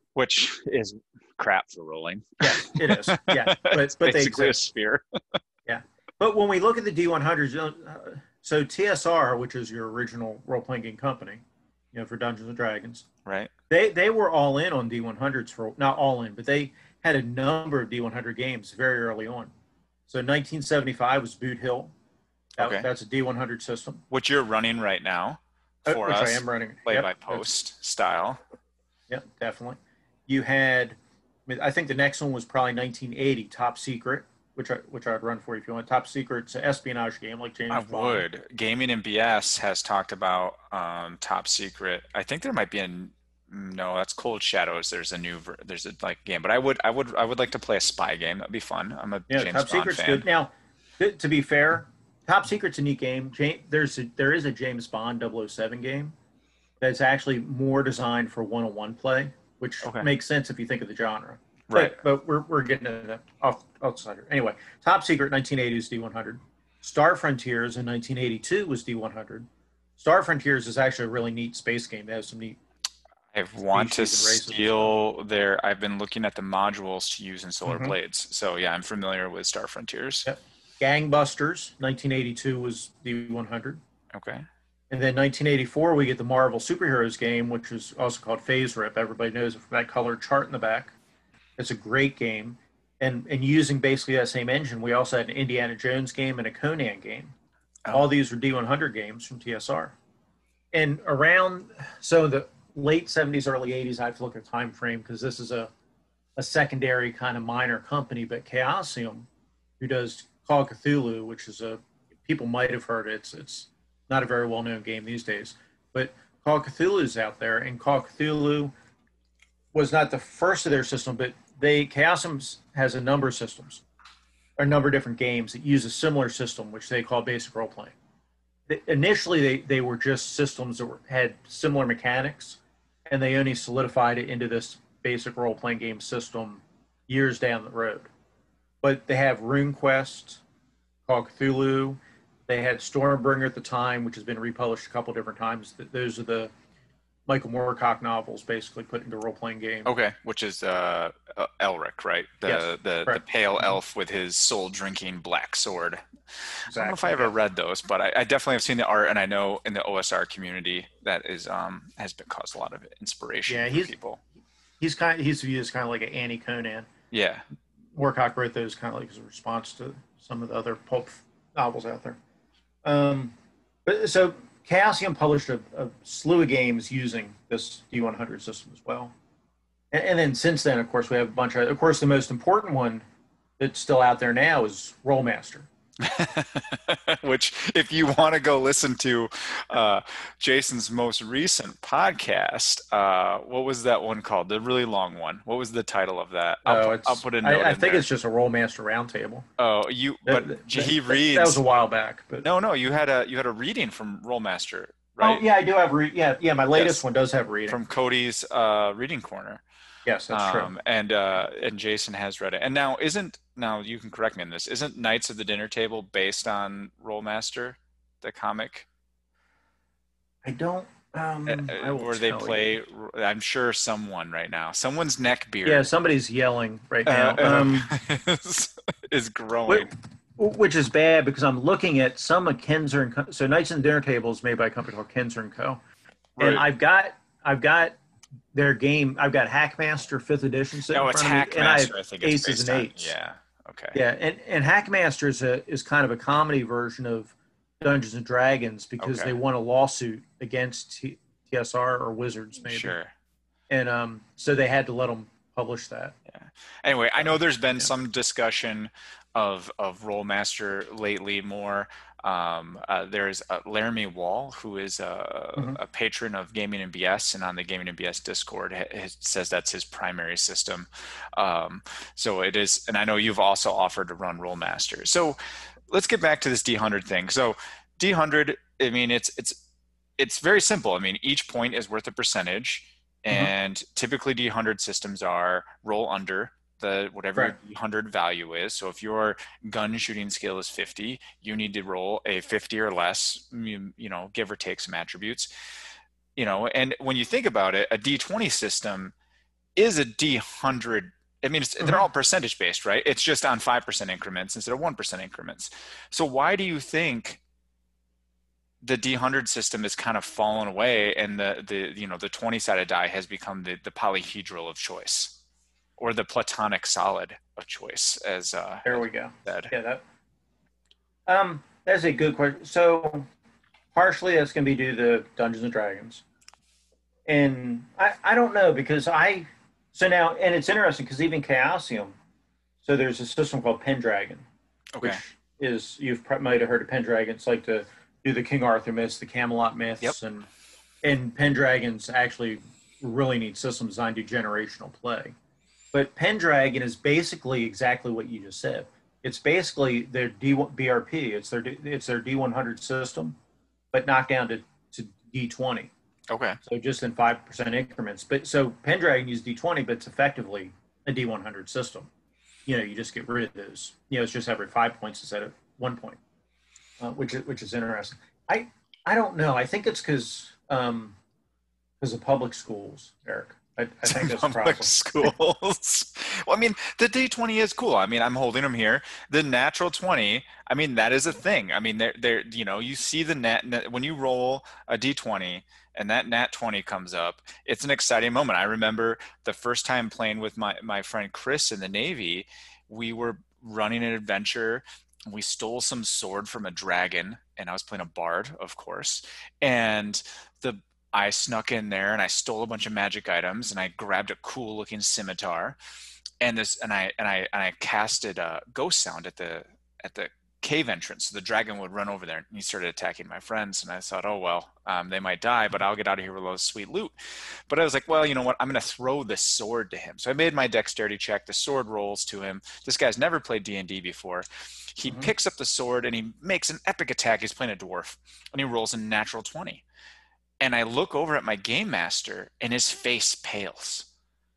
which is crap for rolling. Yeah, it is. Yeah, but, it's but they exist. a sphere. But when we look at the D100s, uh, so TSR, which is your original role-playing game company, you know, for Dungeons and Dragons, Right. they they were all in on D100s for not all in, but they had a number of D100 games very early on. So 1975 was Boot Hill. That, Okay. That's a D100 system, Which you're running right now uh, for which us. I am running. Play Yep, by post style. Yep, definitely. You had, I think the next one was probably 1980, Top Secret, which I which I'd run for you if you want. Top Secret, espionage game like James I Bond. would. Gaming and BS has talked about um, Top Secret. I think there might be a no, that's Cold Shadows. There's a new there's a like game, but I would I would I would like to play a spy game. That'd be fun. I'm a Yeah, James Top Bond Secret's fan. good. Now, to, to be fair, Top Secret's a neat game. Ja- There's a, there is a James Bond 007 game that's actually more designed for one-on-one play, which Okay. makes sense if you think of the genre. Right. But, but we're, we're getting into that off, outside. Anyway, Top Secret 1980 is D100. Star Frontiers in 1982 was D100. Star Frontiers is actually a really neat space game. They have some neat. I want to species and races and steal their. I've been looking at the modules to use in Solar Mhm. Blades. So yeah, I'm familiar with Star Frontiers. Yep. Gangbusters 1982 was D100. Okay. And then 1984, we get the Marvel Superheroes game, which is also called FASERIP. Everybody knows it from that color chart in the back. It's a great game. And, and using basically that same engine, we also had an Indiana Jones game and a Conan game. Oh. All these were D100 games from TSR. And around, so the late 70s, early 80s, I have to look at time frame because this is a, a secondary kind of minor company, but Chaosium, who does Call Cthulhu, which is a, people might have heard it. It's, it's not a very well known game these days. But Call of Cthulhu is out there, and Call Cthulhu was not the first of their system, but they Chaosium has a number of systems, a number of different games that use a similar system, which they call basic role playing. Initially, they, they were just systems that were, had similar mechanics, and they only solidified it into this basic role playing game system years down the road. But they have RuneQuest, Call Cthulhu, they had Stormbringer at the time, which has been republished a couple different times. Those are the Michael Moorcock novels, basically put into role playing game. Okay, which is uh, uh, Elric, right? The yes, the, the pale elf with his soul drinking black sword. Exactly. I don't know if I ever read those, but I, I, definitely have seen the art, and I know in the OSR community that is um has been caused a lot of inspiration. Yeah, he's people. He's kind. Of, he's viewed as kind of like an anti Conan. Yeah. Moorcock wrote those kind of like as a response to some of the other pulp novels out there. Um, but so Chaosium published a, a, slew of games using this D100 system as well. And, and, then since then, of course, we have a bunch of, of course, the most important one that's still out there now is Rolemaster. Which, if you want to go listen to uh, Jason's most recent podcast, uh, what was that one called? The really long one. What was the title of that? I'll, oh, I'll put a note. I, I think there. it's just a Rolemaster Roundtable. Oh, you. But that, he reads. That was a while back. But no, no, you had a you had a reading from Rolemaster. Oh, right? Oh yeah, I do have re- yeah yeah. My latest yes. one does have reading from Cody's uh, reading corner. Yes, that's um, true. And uh, and Jason has read it. And now isn't now you can correct me on this. Isn't Knights of the Dinner Table based on Rolemaster, the comic? I don't. Um, uh, where they play, you. I'm sure someone right now, someone's neck beard. Yeah, somebody's yelling right now. Uh, um, is, is growing. Which, which is bad because I'm looking at some of Kenzer and Co. So Knights and Dinner Table is made by a company called Kenzer and Co. Right. And I've got I've got their game. I've got Hackmaster Fifth Edition. No, it's Hackmaster. I, I think it's Aces and Eights. Yeah. Okay. Yeah, and and Hackmaster is a is kind of a comedy version of Dungeons and Dragons because okay. they won a lawsuit against T- TSR or Wizards maybe. Sure. And um, so they had to let them publish that. Yeah. Anyway, I know there's been yeah. some discussion of of Rolemaster lately more um, uh, there's uh, Laramie Wall, who is a, mm-hmm. a, patron of Gaming and BS, and on the Gaming and BS Discord, it says that's his primary system. Um, so it is, and I know you've also offered to run Rolemaster. So let's get back to this D100 thing. So D100, I mean, it's it's it's very simple. I mean, each point is worth a percentage, mm-hmm. and typically D100 systems are roll under the whatever right. 100 value is. So if your gun shooting skill is 50, you need to roll a 50 or less, you, you know, give or take some attributes. You know, and when you think about it, a D20 system is a D100 I mean, mm-hmm. they're all percentage based, right? It's just on 5% increments instead of 1% increments. So why do you think the D100 system has kind of fallen away and the, the you know, the 20 sided die has become the, the polyhedral of choice? Or the platonic solid of choice as uh there we go said. yeah that um that's a good question so partially that's going to be due to dungeons and dragons and i i don't know because i so now and it's interesting because even chaosium so there's a system called pendragon okay. which is you've probably heard of pendragon it's like to do the king arthur myths the camelot myths yep. and and pendragons actually really need systems designed to generational play but Pendragon is basically exactly what you just said. It's basically their D BRP. It's their it's their D100 system, but knocked down to, to D20. Okay. So just in five percent increments. But so Pendragon uses D20, but it's effectively a D100 system. You know, you just get rid of those. You know, it's just every five points instead of one point, uh, which is which is interesting. I I don't know. I think it's because um, because of public schools, Eric. I, I think that's public schools. well, I mean, the D20 is cool. I mean, I'm holding them here. The natural 20, I mean, that is a thing. I mean, they're, they're you know, you see the net, when you roll a D20 and that nat 20 comes up, it's an exciting moment. I remember the first time playing with my, my friend Chris in the Navy, we were running an adventure and we stole some sword from a dragon and i was playing a bard of course and the I snuck in there and I stole a bunch of magic items and I grabbed a cool looking scimitar and this and I and I and I casted a ghost sound at the at the cave entrance. So the dragon would run over there and he started attacking my friends and I thought oh well um, they might die but I'll get out of here with all this sweet loot. But I was like well you know what? I'm gonna throw this sword to him. So I made my dexterity check. The sword rolls to him. This guy's never played D&D before. He mm-hmm. picks up the sword and he makes an epic attack. He's playing a dwarf and he rolls a natural 20 and I look over at my game master and his face pales.